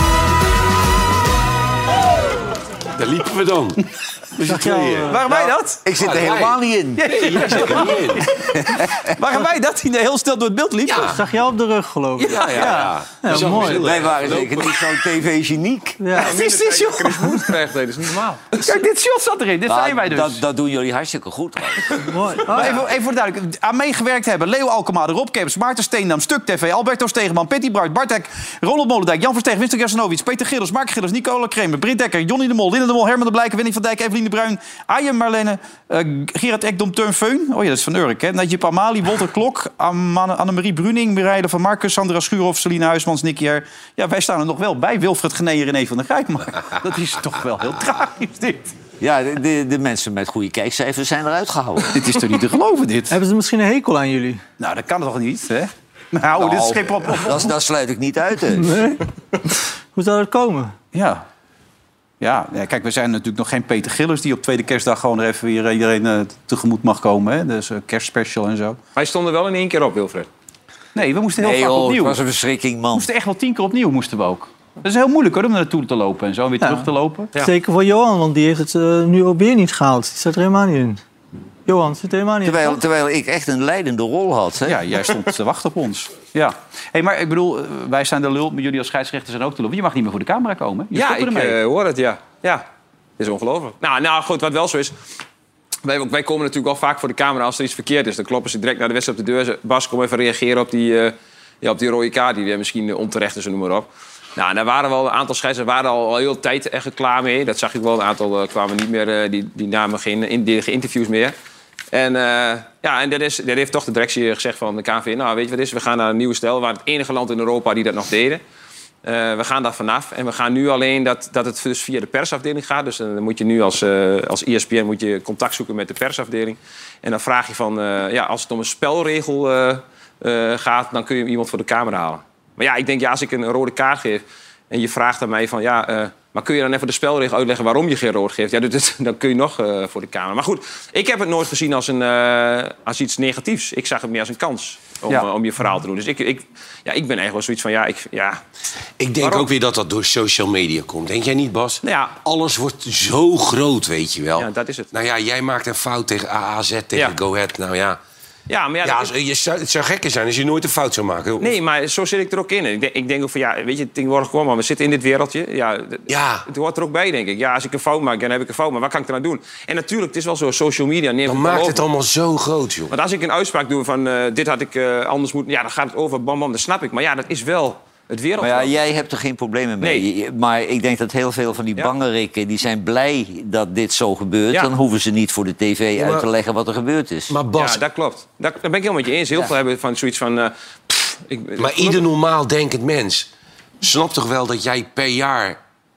Daar liepen we dan. Met z'n tweeën. Waren wij dat? Ik zit er Ah, Ja, helemaal niet in. Nee, jij zit er niet in. Waren wij dat die heel snel door het beeld liep? Ja. Zag jij op de rug, geloof ik? Ja, ja, ja. Ja, Zo mooi. gezellig. Wij waren zeker niet zo'n tv-geniek. Ja. Precies, joh. Chris Wood krijgt, nee, dat is niet normaal. Kijk, dit shot zat erin. Dit zijn wij dus. Nou, dat, dat doen jullie hartstikke goed. hoor. Mooi. Oh, Maar even, even voor de duidelijkheid. Aan meegewerkt hebben Leo Alkema, Rob Kemps, Maarten Steendam, Stuk TV... Alberto Stegeman, Petty Bruid, Bart Hek, Ronald Molendijk... Jan Versteeg, Winston Jasanovic, Peter Gillis, Mark Gillis... Nicola Kremer, Britt Dekker, Jonny de Mol, Linda de Mol... Herman de Blijken, Winnie van Dijk, Evelien de Bruin... Ayen Marlene, eh, Gerard Ekdom, Teun Feun... Oh ja, dat is van Urk, hè? Najib Amali, Wolter Klok, Amman- Annemarie Bruning... Mireille van Marcus, Sandra Schuurhoff, Selina Huismans, Nicky Her. Ja, wij staan er nog wel bij. Wilfred Genee en René van der Gijk. Maar dat is toch wel heel tragisch, dit. Ja, de, de, de mensen met goede kijkcijfers zijn eruit gehouden. Dit is toch niet te geloven, dit? Hebben ze misschien een hekel aan jullie? Nou, dat kan toch niet, hè? Nou, dit is schip op. op- Dat, dat sluit ik niet uit. hè. Hoe zou dat komen? Ja. Ja, ja, kijk, we zijn natuurlijk nog geen Peter Gillers... die op tweede kerstdag gewoon er even weer iedereen eh, tegemoet mag komen. Hè? Dus eh, kerstspecial en zo. Hij stond er wel in één keer op, Wilfred. Nee, we moesten heel Nee, vaak joh, het opnieuw. was We een verschrikking, man. moesten echt wel tien keer opnieuw, moesten we ook. Dat is heel moeilijk, hoor, om naartoe te lopen en zo en weer Ja. terug te lopen. Zeker voor Johan, want die heeft het eh, nu ook weer niet gehaald. Die staat er helemaal niet in. Johan, zit er helemaal niet Terwijl, in. terwijl ik echt een leidende rol had. Hè? Ja, jij stond te wachten op ons. Ja. Hey, maar ik bedoel, eh, wij zijn de lul, maar jullie als scheidsrechter zijn ook de lul. Je mag niet meer voor de camera komen. Je Ja, stopt ik ermee. eh, hoor het, ja. Ja, dat is ongelooflijk. Nou, nou, goed, wat wel zo is... Wij, wij komen natuurlijk wel vaak voor de camera als er iets verkeerd is. Dan kloppen ze direct naar de wedstrijd op de deur. Ze- Bas, kom even reageren op die, eh, ja, op die rode kaart die er misschien eh, onterecht is, noem maar op. Nou, daar waren wel een aantal scheidsrechters waren al, al heel de tijd echt klaar mee. Dat zag ik wel. Een aantal eh, kwamen niet meer, eh, die, die namen geen, in, die- geen interviews meer. En, eh, ja, en dat, is, dat heeft toch de directie eh, gezegd van de KNVB... nou, weet je wat het is, we gaan naar een nieuwe stijl. We waren het enige land in Europa die dat nog deden. Eh, we gaan daar vanaf. En we gaan nu alleen dat, dat het dus via de persafdeling gaat. Dus dan moet je nu als, eh als ESPN moet je contact zoeken met de persafdeling. En dan vraag je van, eh, ja, als het om een spelregel eh, eh, gaat, dan kun je iemand voor de camera halen. Maar ja, ik denk, ja, als ik een rode kaart geef en je vraagt aan mij van, ja, eh, maar kun je dan even de spelregel uitleggen waarom je geen rood geeft? Ja, dat- dat- dan kun je nog eh, voor de camera. Maar goed, ik heb het nooit gezien als, een, eh, als iets negatiefs. Ik zag het meer als een kans om, Ja. eh, om je verhaal te doen. Dus ik, ik, ja, ik ben eigenlijk wel zoiets van, ja, ik, ja Ik denk Waarom? ook weer dat dat door social media komt. Denk jij niet, Bas? Nou ja. Alles wordt zo groot, weet je wel. Ja, dat is het. Nou ja, jij maakt een fout tegen AAZ, tegen Ja. Go Ahead. Nou ja, Ja, maar ja, Ja, dat als- je zou, het zou gekker zijn als je nooit een fout zou maken. Nee, maar zo zit ik er ook in. Ik denk, ik denk ook van, ja, weet je, tegenwoordig gewoon maar, we zitten in dit wereldje. Ja, d- Ja. Het hoort er ook bij, denk ik. Ja, als ik een fout maak, dan heb ik een fout. Maar wat kan ik eraan doen? En natuurlijk, het is wel zo, social media neemt Dan het wel maakt over. het allemaal zo groot, joh. Want als ik een uitspraak doe van, eh, dit had ik eh, anders moeten... Ja, dan gaat het over, bam, bam, dat snap ik. Maar ja, dat is wel het wereld. Maar ja, jij hebt er geen problemen mee. Nee. Je- Maar ik denk dat heel veel van die Ja. bangerikken... die zijn blij dat dit zo gebeurt. Ja. Dan hoeven ze niet voor de tv maar- uit te leggen wat er gebeurd is. Maar Bas, Ja, dat klopt. Dat, dat ben ik helemaal met je eens. Heel veel hebben van zoiets van... eh, pff, ik, maar ieder normaal denkend mens snapt toch wel dat jij per jaar